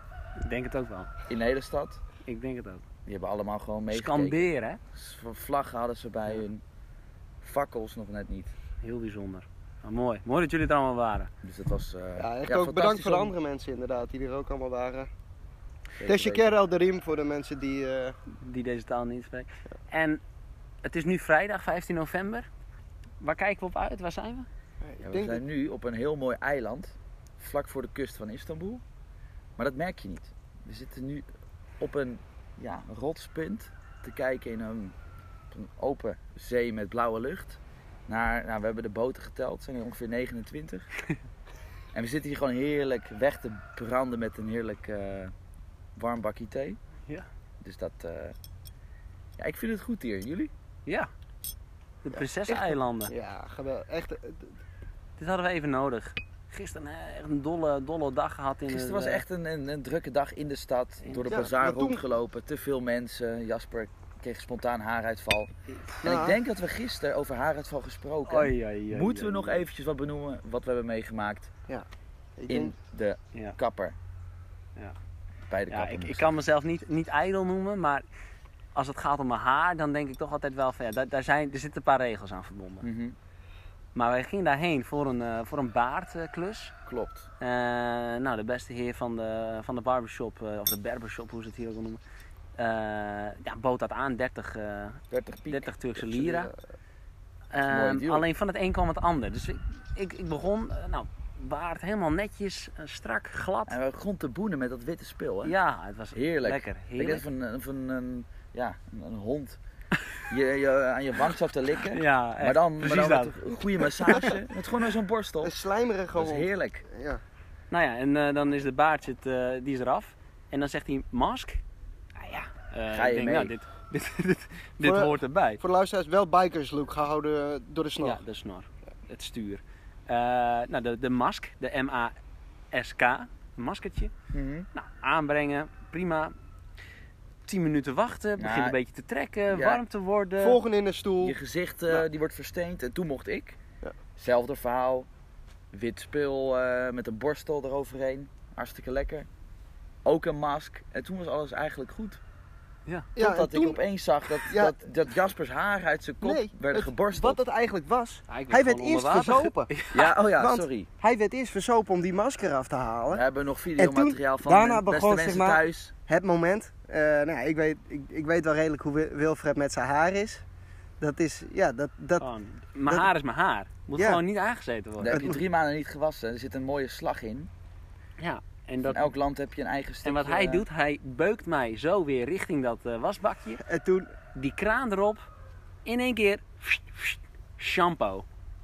Ik denk het ook wel. in de hele stad. Ik denk het ook. Die hebben allemaal gewoon meegekeken. Scanderen, hè? Dus voor Vlaggen hadden ze bij hun, fakkels nog net niet. Heel bijzonder. Maar mooi. Mooi dat jullie er allemaal waren. Dus dat was... eh, Ja, echt ja, ook bedankt fantastisch voor de om- andere mensen inderdaad, die er ook allemaal waren. Zeker weten. Teşekkür el Darim voor de mensen die... eh, die deze taal niet spreekt. En het is nu vrijdag 15 november. Waar kijken we op uit? Waar zijn we? ik Ja, we denk zijn nu op een heel mooi eiland, vlak voor de kust van Istanbul. Maar dat merk je niet. We zitten nu op een ja, rotspunt te kijken in een, op een open zee met blauwe lucht. Naar, nou, we hebben de boten geteld, het zijn er ongeveer 29. en we zitten hier gewoon heerlijk weg te branden met een heerlijk eh, warm bakje thee. Ja. Dus dat... eh, ja, ik vind het goed hier. Jullie? Ja. De Prinseseneilanden. Ja, geweldig. Echt, eh, Dit hadden we even nodig. Gisteren eh, echt een dolle, dolle dag gehad. In Gisteren het, was eh, echt een, een, een drukke dag in de stad. Door de Ja, bazaar maar toen- rondgelopen, te veel mensen. Jasper kreeg spontaan haaruitval. En nou, ik denk dat we gisteren over haaruitval gesproken. Oei, oei, oei, moeten we oei. nog eventjes wat benoemen wat we hebben meegemaakt ik in denk- de Ja. kapper. Ja. Bij de Ja, ik, kapper. moet ik zeggen. kan mezelf niet, niet ijdel noemen, maar als het gaat om mijn haar, dan denk ik toch altijd wel van ja, daar, daar zijn, er zitten een paar regels aan verbonden. Mhm, Maar wij gingen daarheen voor een, eh, voor een baardklus. Klopt. Eh, nou, de beste heer van de, van de barbershop, eh, of de berbershop, hoe ze het hier ook al noemen. eh, ja, bood dat aan, 30, eh, 30 piek. Dus, eh, 30 Turkse Turkse lira. lira. Ehm, mooi deal. alleen van het een kwam het ander. Dus ik, ik, ik begon, eh, nou, baard helemaal netjes, eh, strak, glad. En we begonnen te boenen met dat witte spul. Hè? Ja, het was Heerlijk. lekker. Ik heerlijk. denk van, een- van een, ja, een, een hond je, je, aan je wang zat te likken. Ja, echt. maar dan, maar precies dan dat. met een goede massage. met gewoon naar zo'n borstel. Een slijmerige Dat is hond. heerlijk. Ja. Nou ja, en eh, dan is de baard zit, eh, die is eraf. En dan zegt hij, mask? Nou ja, eh, Ga je ik denk, mee? nou, dit, dit, dit, dit Voor- hoort erbij. Voor de luisteraars wel bikers look gehouden eh, door de snor. Ja, dus, de snor. Het stuur. Eh, nou, de, de mask, de M-A-S-K, een maskertje. Mhm. Nou, aanbrengen, prima. 10 minuten wachten, begint Nou, een beetje te trekken, ja. warm te worden. Volgende in de stoel. eh, Je gezicht eh, Ja. die wordt versteend. En toen mocht ik. Ja. Zelfde verhaal. Wit spul eh, met een borstel eroverheen. Hartstikke lekker. Ook een mask. En toen was alles eigenlijk goed. Ja, en Totdat toen- ik opeens zag dat, Ja. dat, dat Jaspers haar uit zijn kop Nee, werden het- geborsteld. Wat het eigenlijk was, Ja, ik hij werd werd gewoon eerst onder water verzopen. Ja, oh ja, Want- Oh, sorry. Hij werd eerst verzopen om die masker af te halen. We hebben nog videomateriaal van daarna de beste begon, mensen zeg maar, thuis. Het moment, eh, nou, ja, ik, weet, ik, ik weet wel redelijk hoe Wil- Wilfred met zijn haar is. Dat is, ja, dat, dat, Gewoon, Mijn dat- haar is mijn haar. Moet Ja. gewoon niet aangezeten Daar worden. heb je drie maanden niet gewassen. Er zit een mooie slag in. Ja, en, In dat, elk land heb je een eigen stukje. en wat hij eh, doet, hij beukt mij zo weer richting dat eh, wasbakje. Ah. en toen, Die kraan erop. In één keer pssst, pssst, shampoo.